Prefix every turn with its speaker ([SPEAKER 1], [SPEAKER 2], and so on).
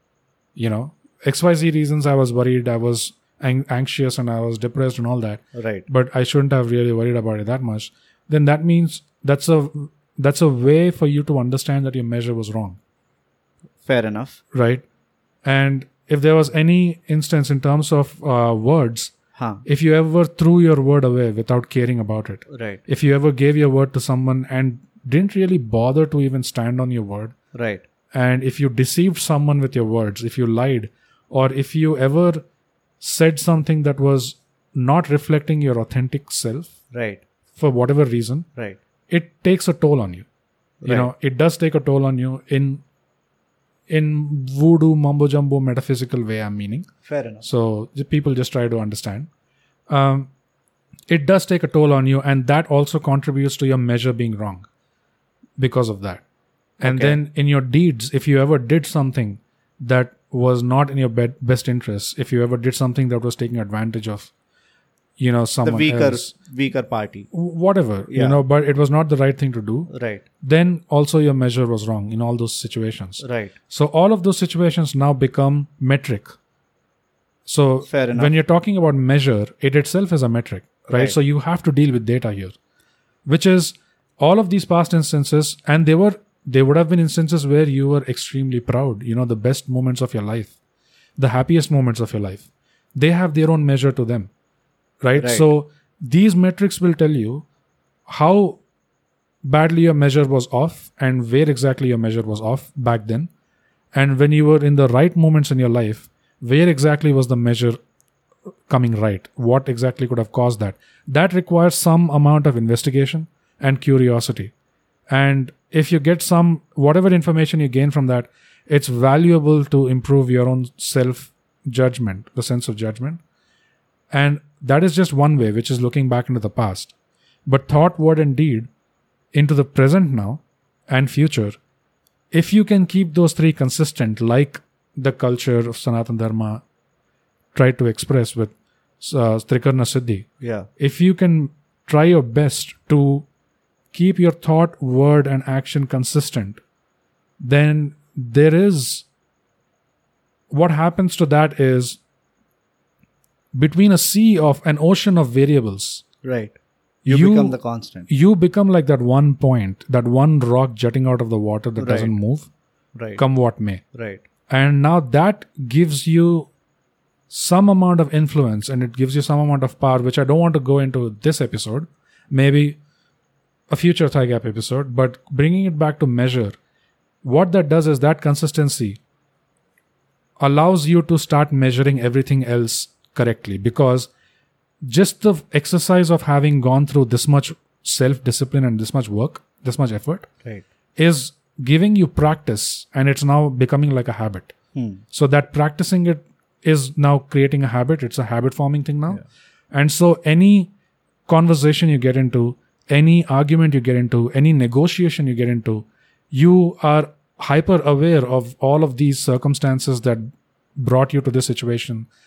[SPEAKER 1] you know xyz reasons i was worried i was ang- anxious and i was depressed and all that
[SPEAKER 2] Right.
[SPEAKER 1] but i shouldn't have really worried about it that much then that means that's a that's a way for you to understand that your measure was wrong
[SPEAKER 2] Fair enough.
[SPEAKER 1] right and if there was any instance in terms of uh, words
[SPEAKER 2] Huh.
[SPEAKER 1] if you ever threw your word away without caring about it
[SPEAKER 2] Right.
[SPEAKER 1] if you ever gave your word to someone and didn't really bother to even stand on your word
[SPEAKER 2] Right.
[SPEAKER 1] and if you deceived someone with your words if you lied or if you ever said something that was not reflecting your authentic self
[SPEAKER 2] Right.
[SPEAKER 1] for whatever reason
[SPEAKER 2] Right.
[SPEAKER 1] it takes a toll on you you
[SPEAKER 2] Right.
[SPEAKER 1] know it does take a toll on you in in voodoo mumbo jumbo metaphysical way i'm meaning
[SPEAKER 2] Fair enough.
[SPEAKER 1] so the people just try to understand um, it does take a toll on you and that also contributes to your measure being wrong because of that and
[SPEAKER 2] Okay.
[SPEAKER 1] then in your deeds if you ever did something that was not in your be- best interest if you ever did something that was taking advantage of you know
[SPEAKER 2] The
[SPEAKER 1] someone
[SPEAKER 2] weaker
[SPEAKER 1] else
[SPEAKER 2] weaker party.
[SPEAKER 1] w- whatever you
[SPEAKER 2] Yeah.
[SPEAKER 1] know but it was not the right thing to do
[SPEAKER 2] Right.
[SPEAKER 1] then also your measure was wrong in all those situations
[SPEAKER 2] Right.
[SPEAKER 1] so all of those situations now become metric. So
[SPEAKER 2] Fair enough.
[SPEAKER 1] when you're talking about measure, it itself is a metric, right?
[SPEAKER 2] Right.
[SPEAKER 1] So you have to deal with data here, which is all of these past instances, and they were they would have been instances where you were extremely proud, you know, the best moments of your life, the happiest moments of your life. They have their own measure to them, right?
[SPEAKER 2] Right.
[SPEAKER 1] So these metrics will tell you how badly your measure was off and where exactly your measure was off back then and when you were in the right moments in your life where exactly was the measure coming right what exactly could have caused that that requires some amount of investigation and curiosity and if you get some whatever information you gain from that it's valuable to improve your own self judgment the sense of judgment and that is just one way which is looking back into the past but thought word and deed into the present now and future if you can keep those three consistent, like the culture of Sanatana Dharma tried to express with uh, Trikarna Siddhi,
[SPEAKER 2] Yeah.
[SPEAKER 1] if you can try your best to keep your thought, word, and action consistent, then there is what happens to that is between a sea of an ocean of variables,
[SPEAKER 2] Right. You,
[SPEAKER 1] You-
[SPEAKER 2] become the constant.
[SPEAKER 1] you become like that one point, that one rock jutting out of the water that
[SPEAKER 2] Right.
[SPEAKER 1] doesn't move,
[SPEAKER 2] Right.
[SPEAKER 1] come what may.
[SPEAKER 2] Right.
[SPEAKER 1] and now that gives you some amount of influence and it gives you some amount of power which i don't want to go into this episode maybe a future thigh gap episode but bringing it back to measure what that does is that consistency allows you to start measuring everything else correctly because just the exercise of having gone through this much self discipline and this much work this much effort
[SPEAKER 2] Right.
[SPEAKER 1] is giving you practice and it's now becoming like a habit
[SPEAKER 2] Hmm.
[SPEAKER 1] so that practicing it is now creating a habit it's a habit forming thing now and so any conversation you get into any argument you get into any negotiation you get into you are hyper aware of all of these circumstances that brought you to this situation